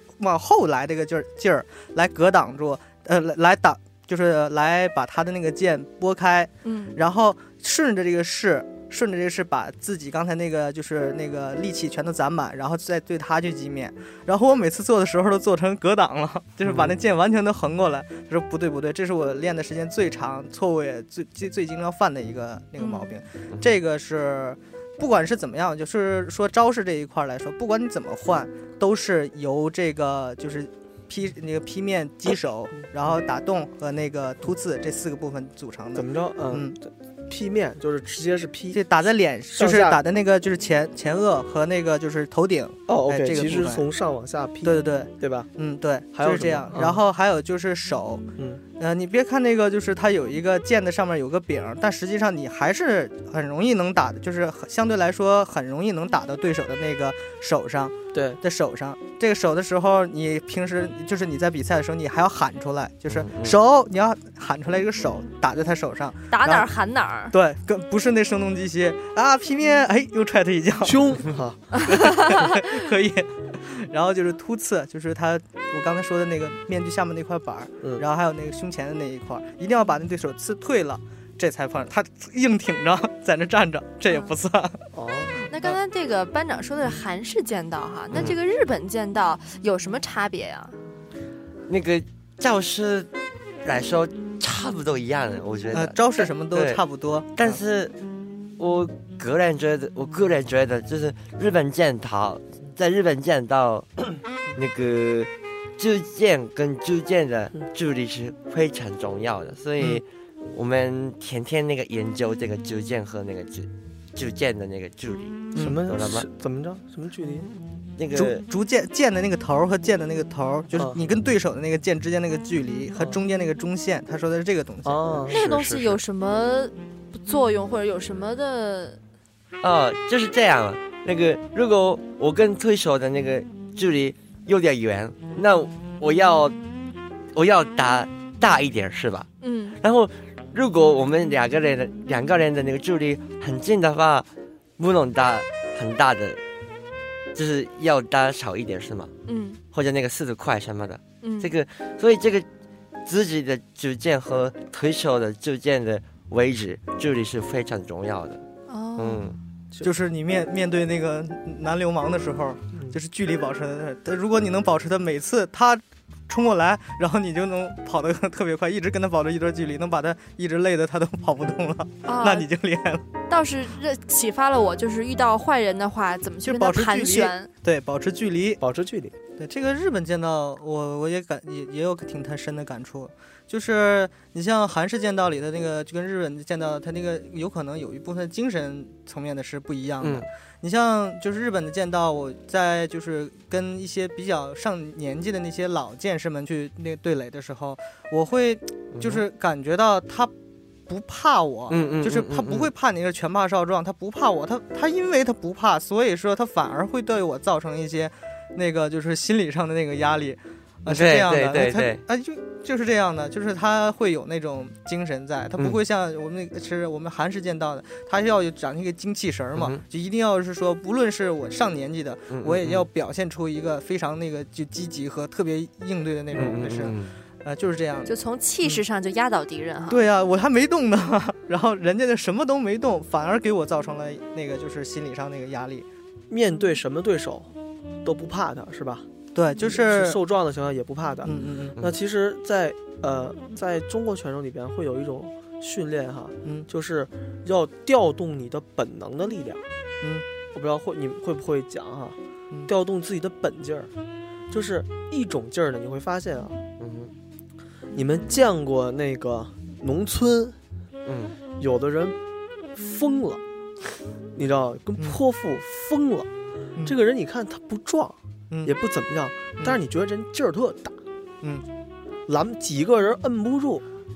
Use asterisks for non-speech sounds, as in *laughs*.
往后来这个劲儿劲儿来格挡住，呃，来来挡就是来把他的那个剑拨开，嗯然后顺着这个势，顺着这个事把自己刚才那个就是那个力气全都攒满，然后再对他去击灭。然后我每次做的时候都做成格挡了， *laughs* 就是把那剑完全都横过来。他说不对不对，这是我练的时间最长，错误也最最最经常犯的一个那个毛病。这个是不管是怎么样，就是说招式这一块来说，不管你怎么换，都是由这个就是。劈那个劈面击手，然后打洞和那个突刺这四个部分组成的怎。么着？嗯，劈面就是直接是劈。这打在脸，上就是下打在那个就是前前额和那个就是头顶。哦哎，OK，这个其部实分是从上往下劈，对对对，对吧？嗯对，还有就是什这么样。嗯然后还有就是手，嗯，呃，你别看那个就是它有一个剑的上面有个柄儿，但实际上你还是很容易能打的，就是很相对来说很容易能打到对手的那个手上对，的手上。这个手的时候，你平时就是你在比赛的时候，你还要喊出来，就是嗯嗯手，你要喊出来一个手打在他手上。打哪然儿后喊哪儿。对，跟不是那声东击西啊，劈面，哎，又踹他一脚， *laughs* 胸哈， *laughs* 可以。然后就是突刺，就是他我刚才说的那个面具下面那块板儿，嗯然后还有那个胸前的那一块儿，一定要把那对手刺退了，这才算。他硬挺着在那站着，这也不算。哦，嗯那刚才这个班长说的是韩式剑道哈，那嗯这个日本剑道有什么差别呀、 *laughs* 那个教师来说差不多一样的，我觉得。呃，招式什么都对差不多，但啊是我个人觉得，我个人觉得就是日本剑道，在日本剑道那个铸剑跟铸剑的距离是非常重要的，所以我们天天那个研究这个铸剑和那个铸铸剑的那个距离，什么懂了吗是怎么着？什么距离？那竹个竹剑剑的那个头儿和剑的那个头儿，就是啊嗯你跟对手的那个剑之间那个距离和啊中间那个中线，他说的是这个东西。哦，那个东是西是有什么作用，或者有什么的？哦，就是这样。那个，如果我跟对手的那个距离有点远，那我要我要打大一点，是吧？嗯，然后，如果我们两个人的两个人的那个距离很近的话，不能打很大的，就是要打少一点，是吗？嗯或者那个速度快什么的，嗯，这个，所以这个自己的主见和对手的主见的位置距离是非常重要的。哦，嗯。就是你面面对那个男流氓的时候，嗯就是距离保持的，但如果你能保持的每次他冲过来，然后你就能跑得特别快，一直跟他保持一段距离，能把他一直累得他都跑不动了，啊那你就厉害了。倒是这启发了我，就是遇到坏人的话，怎么去就跟保他持距盘离旋？对，保持距离。保持距离。对这个日本剑道，我我也感也也有挺太深的感触，就是你像韩式剑道里的那个，就跟日本剑道它那个有可能有一部分精神层面的是不一样的。嗯你像就是日本的剑道，我在就是跟一些比较上年纪的那些老剑士们去那个对垒的时候，我会就是感觉到他不怕我，嗯嗯哦就是嗯嗯他不会怕你是拳怕少壮，他不怕我，他他因为他不怕，所以说他反而会对我造成一些那个就是心理上的那个压力，啊、是这对样的，对对他对啊就就是这样的，就是他会有那种精神在，他不嗯会像我们那个是我们韩式剑道的，他要有长一个精气神儿嘛，嗯哼就一定要是说，不论是我上年纪的，嗯我也要表现出一个非常那个就积极和特别应对的嗯那种，就是啊、就是这样的。就从气势上就压倒敌人哈。对啊，我还没动呢， *laughs* 然后人家就什么都没动，反而给我造成了那个就是心理上那个压力。面对什么对手都不怕他，是吧？对，就是，嗯受撞的情况也不怕他。嗯嗯那其实在，呃，在中国拳手里边会有一种训练哈，嗯就是要调动你的本能的力量。嗯，我不知道会你们会不会讲哈，嗯调动自己的本劲儿，就是一种劲儿呢。你会发现啊，嗯你们见过那个农村嗯有的人疯了，你知道，跟嗯泼妇疯了。嗯，这个人你看他不壮，嗯也不怎么样，但是你觉得人劲儿特大，嗯，咱们几个人摁不住，